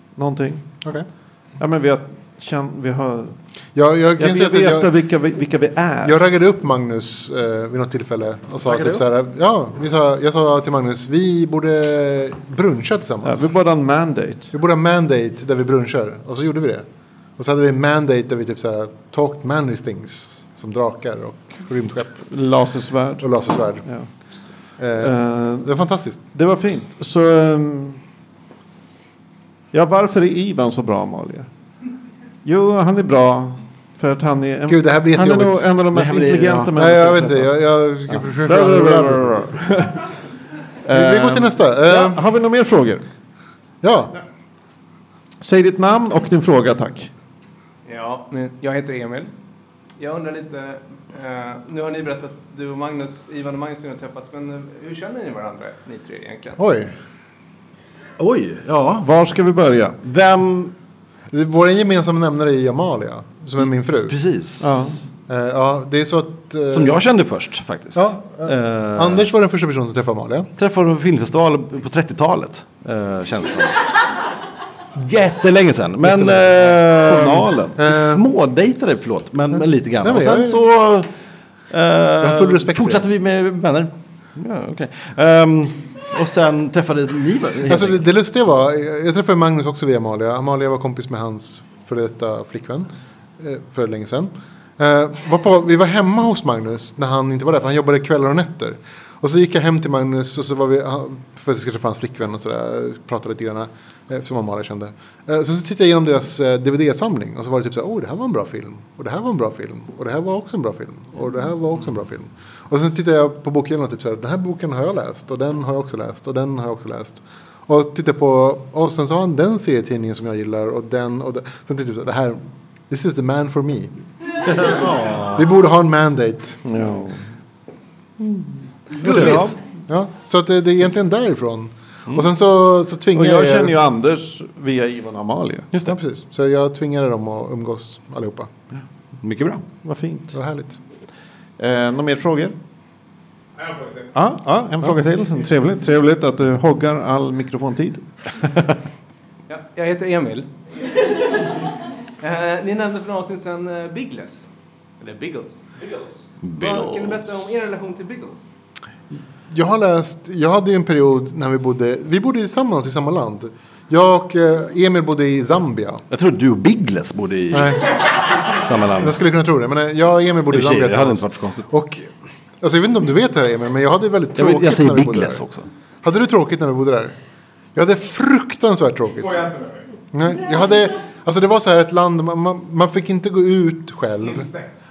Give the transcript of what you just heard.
Någonting. Okej. Ja, men vi har, känt, vi har Jag, jag, Jag kan vill säga så att veta jag, vilka, vi, vilka vi är. jag raggade upp Magnus eh, vid något tillfälle och sa Raggade typ så här. Ja, vi sa, jag sa till Magnus vi borde bruncha tillsammans. Ja, vi borde ha en mandate. Vi borde ha mandate där vi brunchar och så gjorde vi det. Och så hade vi en mandate där vi typ så här talked manly things som drakar och rymdskepp. Lasersvärd. Och lasersvärd. Eh, Eh, det var fantastiskt. Det var fint. Så, ehm, ja, varför är Ivan så bra, Amalia? Jo, han är bra för att han är en, Gud, det här blir han är nog jättejobbigt. en av de Det mest här blir- intelligenta ja. människor Nej, jag har vet inte. träffat. Jag- jag ska försöka- Eh, Vi- vi går till nästa. Ja, Eh. har vi några mer frågor? Ja. Säg ditt namn och din fråga, tack. Ja, jag heter Emil. Jag undrar lite, eh, nu har ni berättat att du och Magnus, Ivan och Magnus har träffats, men eh, hur känner ni varandra, ni tre egentligen? Oj. Oj, ja. Var ska vi börja? Vem? Vår gemensamma nämnare är Amalia. Som är min fru? Precis. Ja, Eh, ja det är så att... eh, Som jag kände först faktiskt. Ja, eh, Eh, Anders var den första personen som träffade Amalia. Träffade hon på filmfestival på 30-talet. Eh, känns det som. Jättelänge sedan. Men... Eh, Journalen. vi Smådejtade, förlåt. Men, men lite grann. Nej, men och sen jag- så... Eh, har full respekt för fortsatte vi med vänner. Ja, okej. Ehm, och sen träffades ni helt Alltså, det, enkelt. det lustiga var, jag jag träffade Magnus också via Amalia. Amalia var kompis med hans före detta flickvän eh, för länge sedan. Eh, var på, vi var hemma hos Magnus när han inte var där, för han jobbade kvällar och nätter. Och så gick jag hem till Magnus och så var vi, han- för att jag skulle träffa hans flickvän och sådär, pratade lite grann, eh, som Amalia kände. Eh, så, så tittade jag igenom deras eh, DVD-samling och så var det typ så här, oh det här var en bra film, och det här var en bra film, och det här var också en bra film, och det här var också en bra film. Och sen tittade jag på bokhyllan och typ så här, den här boken har jag läst, och den har jag också läst, och den har jag också läst. Och tittade på, och sen så har han den serietidningen som jag gillar, och den, och den. Sen tittade jag så här, det här, this is the man for me. Vi borde ha en mandate. Mm. Ja. Ja. Ja, så att det, det är egentligen därifrån. Och sen så, så Mm. Och tvingade jag känner ju Anders via Ivan och Amalia. Just det. Ja, precis. Så jag tvingade dem att umgås allihopa. Mycket bra. Vad fint. Det var härligt. Eh, några mer frågor? Ja, ja, en fråga till. Trevligt, trevligt att du hoggar all mikrofontid. Ja, jag heter Emil. Eh, ni nämnde för några avsnitt sedan eh, Biggles. Eller Biggles. Biggles. Vad, kan du berätta om er relation till Biggles? Jag har läst, jag hade ju en period när vi bodde, vi bodde tillsammans i samma land. Jag och eh, Emil bodde i Zambia. Jag tror du och Biggles bodde i Nej. samma land. Jag skulle kunna tro det, men eh, jag och Emil bodde i I och för sig, Zambia Det hade inte tillsammans. varit så konstigt. Och, alltså, jag vet inte om du vet det här Emil, men jag hade väldigt Jag vet- jag tråkigt säger när vi bodde Biggles där. också. Hade du tråkigt när vi bodde där? Jag hade fruktansvärt tråkigt. Skoja inte med mig. Nej, jag hade, alltså det var så här ett land, man, man, man fick inte gå ut själv. Instängt.